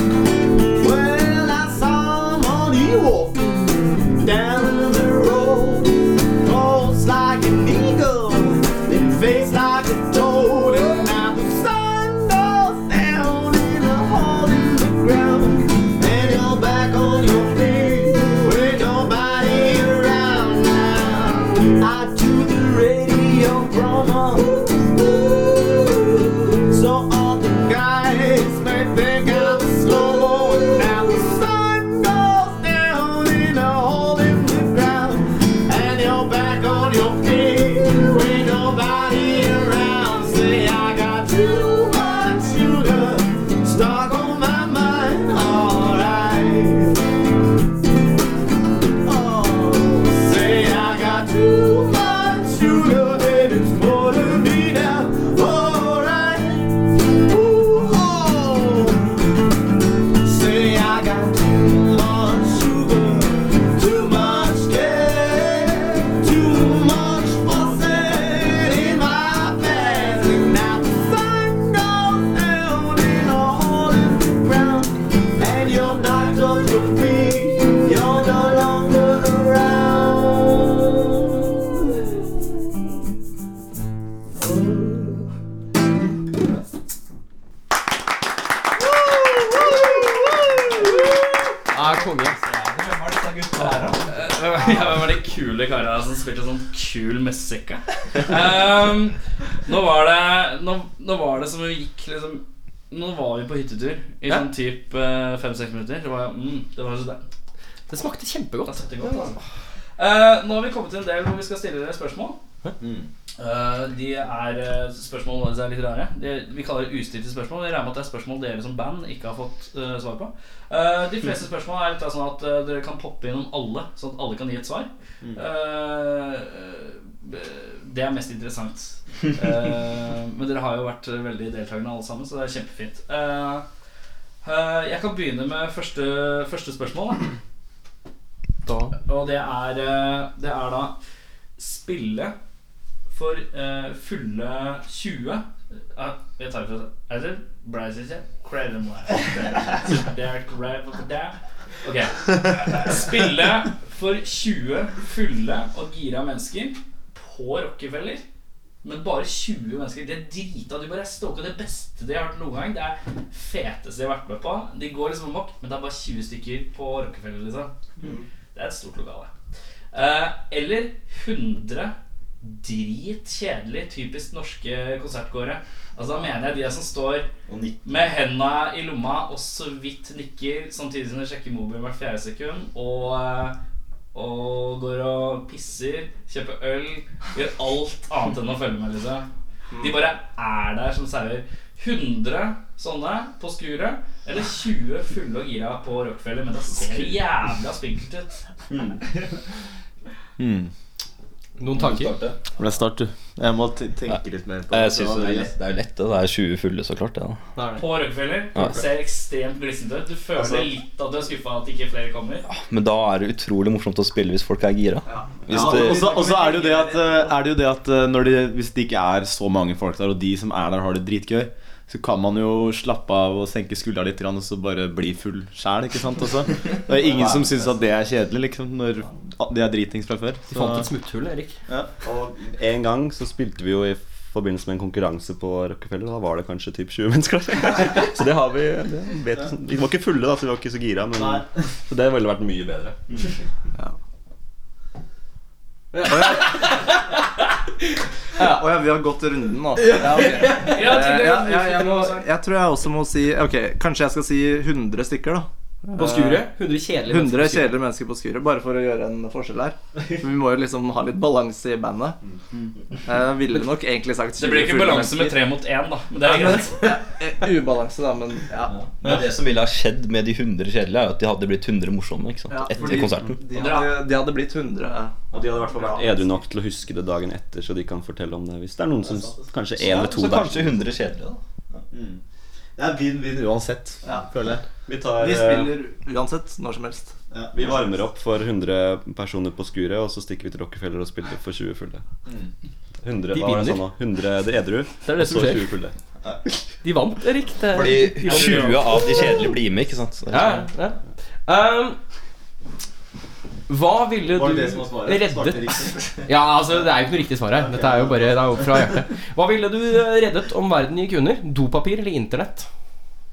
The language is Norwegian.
Well, I saw money walking down the road, pulse like an eagle and face like a toad. And now the sun goes down in a hole in the ground, and you're back on your feet with nobody around now. I do the radio promo, so all the guys may think I'm slow. And now the sun goes down in a hole in the ground, and you're back on your feet with nobody around. Say I got too much sugar stuck on my mind. Alright. Oh, say I got too much sugar and it's pulling me down. Alright. Ooh, oh. Say I got too much sugar, too much care, too much fussing in my pants. And now the sun goes down in a hole in the ground, and you're knocked off your feet. You're no longer around. Ja, konge. Ja, Hvem var de kule karene som spilte sånn kul musikk? ja? Um, nå, var det, nå, nå var det som vi gikk liksom Nå var vi på hyttetur i sånn typ eh, fem-seks minutter. Det var, mm, det var så deilig. Det smakte kjempegodt. Da setter vi godt, altså. Eh, nå har vi kommet til en del hvor vi skal stille dere spørsmål. Eh, de er eh, Spørsmål våre er litt rare. De, vi kaller det ustilte spørsmål. Jeg regner med at det er spørsmål dere som band ikke har fått eh, svar på. Eh, de fleste spørsmål er litt av sånn at eh, dere kan poppe innom alle, sånn at alle kan gi et svar. Eh, eh, det er mest interessant. Eh, men dere har jo vært veldig deltakende alle sammen, så det er kjempefint. Eh, eh, jeg kan begynne med første, første spørsmål. Da. Da Og det er, eh, det er da spille for eh, fulle 20 ja, Jeg tar det for Er det Brazil? Ok. Spille for 20 fulle og gira mennesker på Rockefeller. Men bare 20 mennesker. De er drita. De bare er stoka. Det beste de har hørt noen gang. Det er feteste de har vært med på. De går liksom amok, men det er bare 20 stykker på Rockefeller, liksom. Det er et stort lokale. Eh, eller 100 dritkjedelige, typisk norske konsertgåere. Altså Da mener jeg de som står med henda i lomma og så vidt nikker, samtidig som de sjekker mobilen hvert fjerde sekund, og, eh, og går og pisser, kjøper øl, gjør alt annet enn å følge med, liksom. De bare er der som sauer. 100 sånne på skuret, eller 20 fulle og gira på Rockefeller, men det ser jævla spinkelt ut. Hmm. Noen tanker? Men det er snart, du. Jeg må te- tenke litt mer på det. Jeg synes det, er lett- det er jo lett, det. Det er 20 fulle, så klart. Det, da. på Rockefeller. Ser ekstremt glissent ut. Du føler litt at du er skuffa at ikke flere kommer. Men da er det utrolig morsomt å spille hvis folk er gira. Hvis Ja, og det, så og så er det jo det at, eh, er det jo det at eh, når det, hvis det ikke er så mange folk der, og de som er der, har det dritgøy, så kan man jo slappe av og senke skuldra litt grann, og så bare bli full sjæl. ikke sant, også? Det er ingen som syns at det er kjedelig, liksom, når de er dritings fra før. Du fant et smutthull, Erik. Og en gang så spilte vi jo i forbindelse med en konkurranse på Rockefeller. Da var det kanskje typ 20 mennesker der. Så det har vi det vet, vi- Vi var ikke fulle, da, så vi var ikke så gira. Men, så det ville vært mye bedre. Mm. Å ja, vi har gått runden nå. Ja, ok. Ja, Eh, til det, ja, ja, jeg, du må, fikk noe jeg tror jeg også må si Ok, Kanskje jeg skal si 100 stykker, da. På Eh, skuret. 100 kjedelige 100 mennesker. kjedelige mennesker på skuret, bare for å gjøre en forskjell her. For Vi må jo liksom ha litt balanse i bandet. Mm. Jeg ville nok egentlig sagt Det blir ikke 20 balanse med mennesker. tre mot én, da. Men det er greit. Ja, eh, Ubalanse, da, men ja. men det som ville ha skjedd med de 100 kjedelige, er jo at de hadde blitt 100 morsomme ikke sant? Ja, etter fordi- konserten. De hadde, de hadde blitt 100. Og de hadde i hvert fall vært edru nok til å huske det dagen etter, så de kan fortelle om det hvis det er noen som Kanskje én eller to så der. kanskje 100 kjedelige, da. Det er vinn-vinn uansett, Ja. føler jeg. Vi, tar, Vi eh, spiller uansett når som helst. vi varmer opp for 100 personer på skuret, og så stikker vi til Rockefeller og spiller for 20 fulle. Mm. 100, hva var det jeg sa nå? 100 det edru, er det og som så skjer. 20 fulle. De vant, Erik. Det... Fordi 20 av de kjedelige blir med, ikke sant? Så det er Ja, ja. Um, hva ville Var det du det som var svaret? Svarte reddet Ja, altså, det er jo ikke noe riktig svar her. Dette er jo bare det er jo fra hjertet. Hva ville du eh, reddet om verden gikk under? Dopapir eller Internett?